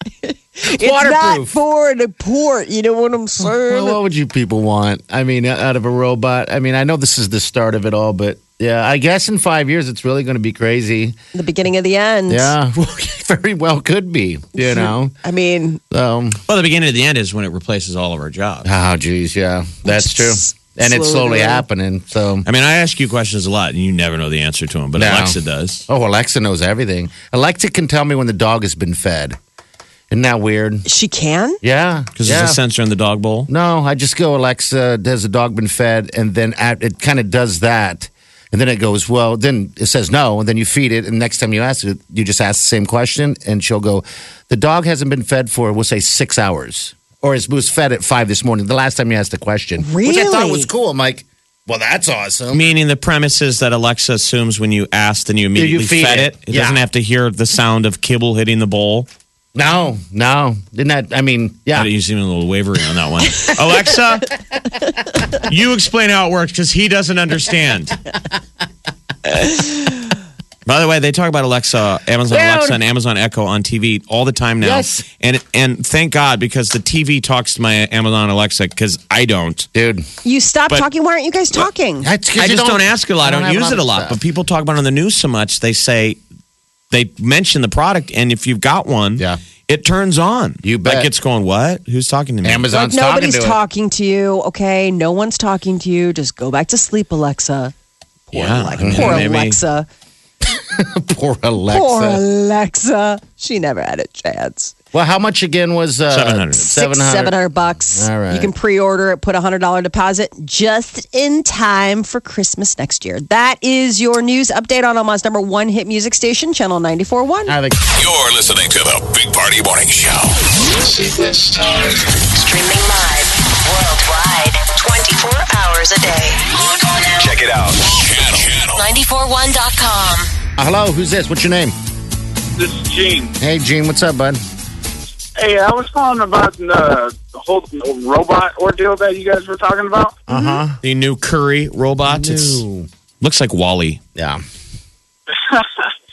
It's not for the port. You know what I'm saying? Well, what would you people want? I mean, out of a robot. I mean, I know this is the start of it all, but yeah, I guess in five years it's really going to be crazy. the beginning of the end. Yeah, very well could be. You know, I mean, so Well, the beginning of the end is when it replaces all of our jobs. oh geez, yeah, that's true, and it's Slowly. slowly happening. So. I mean, I ask you questions a lot, and you never know the answer to them, but No. Alexa does. Oh, Alexa knows everything. Alexa can tell me when the dog has been fed. Isn't that weird? she can. Yeah. Because yeah. there's a sensor in the dog bowl. No, I just go, Alexa, has the dog been fed? And then at, it kind of does that. And then it goes, well, then it says no. And then you feed it. And next time you ask it, you just ask the same question. And she'll go, the dog hasn't been fed for, we'll say, six hours. Or it was fed at five this morning, the last time you asked the question. Which I thought Really? was cool. I'm like, well, that's awesome. Meaning the premise is that Alexa assumes when you ask, then you immediately feed fed it. it. It Yeah. doesn't have to hear the sound of kibble hitting the bowl. No, no. Didn't that, I mean, yeah. I didn't use even a little wavering on that one. Alexa, you explain how it works because he doesn't understand. By the way, they talk about Alexa, Amazon Dude. Alexa, and Amazon Echo on TV all the time now. Yes. And and thank God because the TV talks to my Amazon Alexa because I don't. Dude. You stop But- talking. Why aren't you guys talking? That's 'cause I you just don't, ask it a lot. I don't, have use it a of lot. stuff. But people talk about it on the news so much, they say they mention the product, and if you've got one, Yeah. it turns on. You bet. Like it's going, what? Who's talking to me? Amazon's like talking nobody's to it. talking to you. Okay, no one's talking to you. Just go back to sleep, Alexa. Poor Yeah, Mm-hmm. Alexa. I mean, Poor maybe. Alexa. Poor Alexa. Poor Alexa. She never had a chance. Well, how much again was uh, 700. Six, 700. seven hundred bucks. All right. You can pre-order it, put a hundred dollar deposit just in time for Christmas next year. That is your news update on Omaha's number one hit music station, Channel 94.1. I think- You're listening to the Big Party Morning Show. Streaming live worldwide 24 hours a day. Log on now. Check it out. Channel. Channel. 941.com. Uh, hello, who's this? What's your name? This is Gene. Hey, Gene, what's up, bud? Hey, I was calling about uh, the whole robot ordeal that you guys were talking about. The new Curry robot. It's looks like Wally. Yeah. All